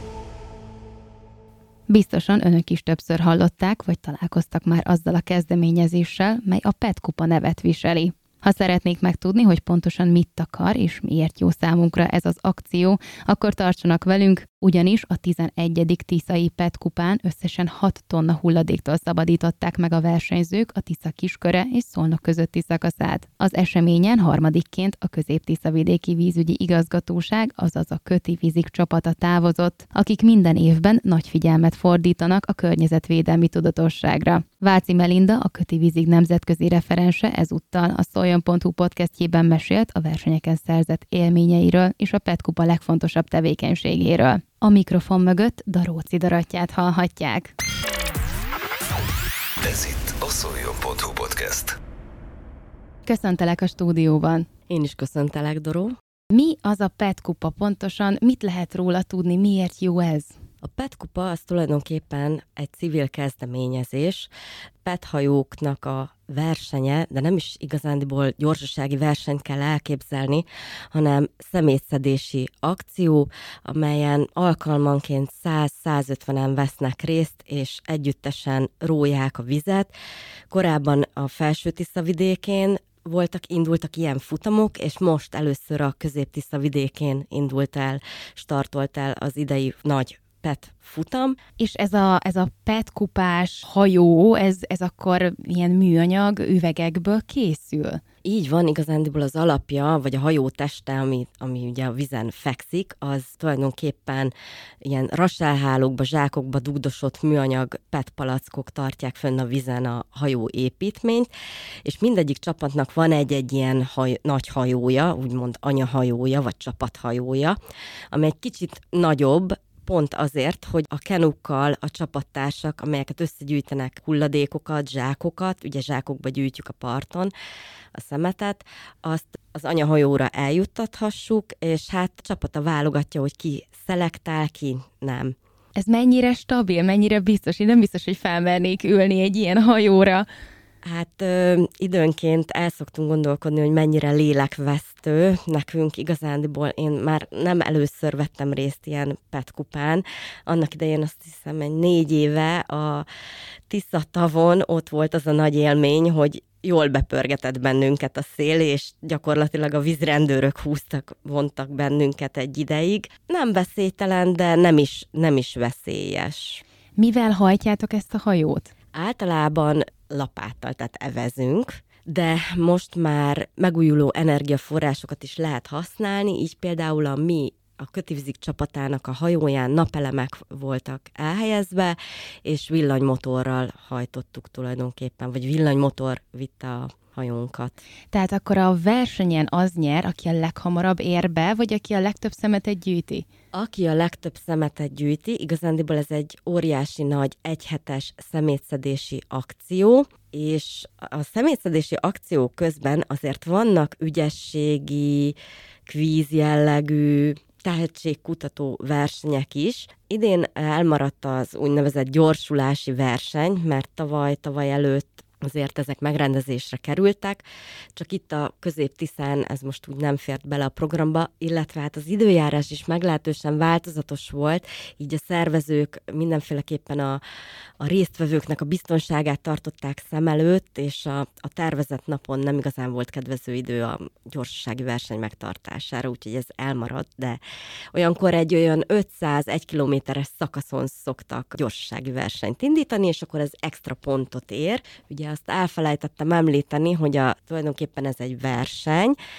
Biztosan önök is többször hallották, vagy találkoztak már azzal a kezdeményezéssel, mely a PET kupa nevet viseli. Ha szeretnék megtudni, hogy pontosan mit akar és miért jó számunkra ez az akció, akkor tartsanak velünk, ugyanis a 11. Tiszai PET kupán összesen 6 tonna hulladéktól szabadították meg a versenyzők a Tisza kisköre és Szolnok közötti szakaszát. Az eseményen harmadikként a közép vidéki vízügyi igazgatóság, azaz a Köti Vízik csapata távozott, akik minden évben nagy figyelmet fordítanak a környezetvédelmi tudatosságra. Váci Melinda, a Köti Vízig nemzetközi referense ezúttal a Szoljon.hu podcastjében mesélt a versenyeken szerzett élményeiről és a PET kupa legfontosabb tevékenységéről. A mikrofon mögött Daróci Daratját hallhatják. Ez itt a szoljon.hu podcast. Köszöntelek a stúdióban. Én is köszöntelek, Doró. Mi az a PET kupa pontosan? Mit lehet róla tudni? Miért jó ez? A PET kupa az tulajdonképpen egy civil kezdeményezés, PET hajóknak a versenye, de nem is igazándiból gyorsasági versenyt kell elképzelni, hanem szemétszedési akció, amelyen alkalmanként 100-150-en vesznek részt, és együttesen róják a vizet. Korábban a felső vidékén voltak, indultak ilyen futamok, és most először a közép vidékén indult el, startolt el az idei nagy PET futam. És ez a, ez a PET kupás hajó, ez, ez akkor ilyen műanyag üvegekből készül? Így van, igazándiból az alapja, vagy a hajó teste, ami, ami ugye a vizen fekszik, az tulajdonképpen ilyen rasálhálókba, zsákokba dugdosott műanyag PET palackok tartják fönn a vizen a hajó építményt, és mindegyik csapatnak van egy-egy ilyen haj, nagy hajója, úgymond anyahajója, vagy csapathajója, ami egy kicsit nagyobb, pont azért, hogy a kenukkal a csapattársak, amelyeket összegyűjtenek hulladékokat, zsákokat, ugye zsákokba gyűjtjük a parton a szemetet, azt az anyahajóra eljuttathassuk, és hát a csapata válogatja, hogy ki szelektál, ki nem. Ez mennyire stabil, mennyire biztos? Én nem biztos, hogy felmernék ülni egy ilyen hajóra. Hát ö, időnként el szoktunk gondolkodni, hogy mennyire lélekvesztő nekünk igazándiból. Én már nem először vettem részt ilyen petkupán. Annak idején azt hiszem, egy négy éve a Tisza tavon ott volt az a nagy élmény, hogy jól bepörgetett bennünket a szél, és gyakorlatilag a vízrendőrök húztak, vontak bennünket egy ideig. Nem veszélytelen, de nem is, nem is veszélyes. Mivel hajtjátok ezt a hajót? Általában lapáttal, tehát evezünk, de most már megújuló energiaforrásokat is lehet használni, így például a mi a kötivizik csapatának a hajóján napelemek voltak elhelyezve, és villanymotorral hajtottuk tulajdonképpen, vagy villanymotor vitte a hajónkat. Tehát akkor a versenyen az nyer, aki a leghamarabb ér be, vagy aki a legtöbb szemetet gyűjti? Aki a legtöbb szemetet gyűjti, igazándiból ez egy óriási nagy egyhetes szemétszedési akció, és a szemétszedési akció közben azért vannak ügyességi, kvíz jellegű, tehetségkutató versenyek is. Idén elmaradt az úgynevezett gyorsulási verseny, mert tavaly, tavaly előtt azért ezek megrendezésre kerültek, csak itt a középtiszán ez most úgy nem fért bele a programba, illetve hát az időjárás is meglehetősen változatos volt, így a szervezők mindenféleképpen a, a résztvevőknek a biztonságát tartották szem előtt, és a, a tervezett napon nem igazán volt kedvező idő a gyorsasági verseny megtartására, úgyhogy ez elmaradt, de olyankor egy olyan 500-1 kilométeres szakaszon szoktak gyorsasági versenyt indítani, és akkor ez extra pontot ér. Ugye azt elfelejtettem említeni, hogy a, tulajdonképpen ez egy verseny,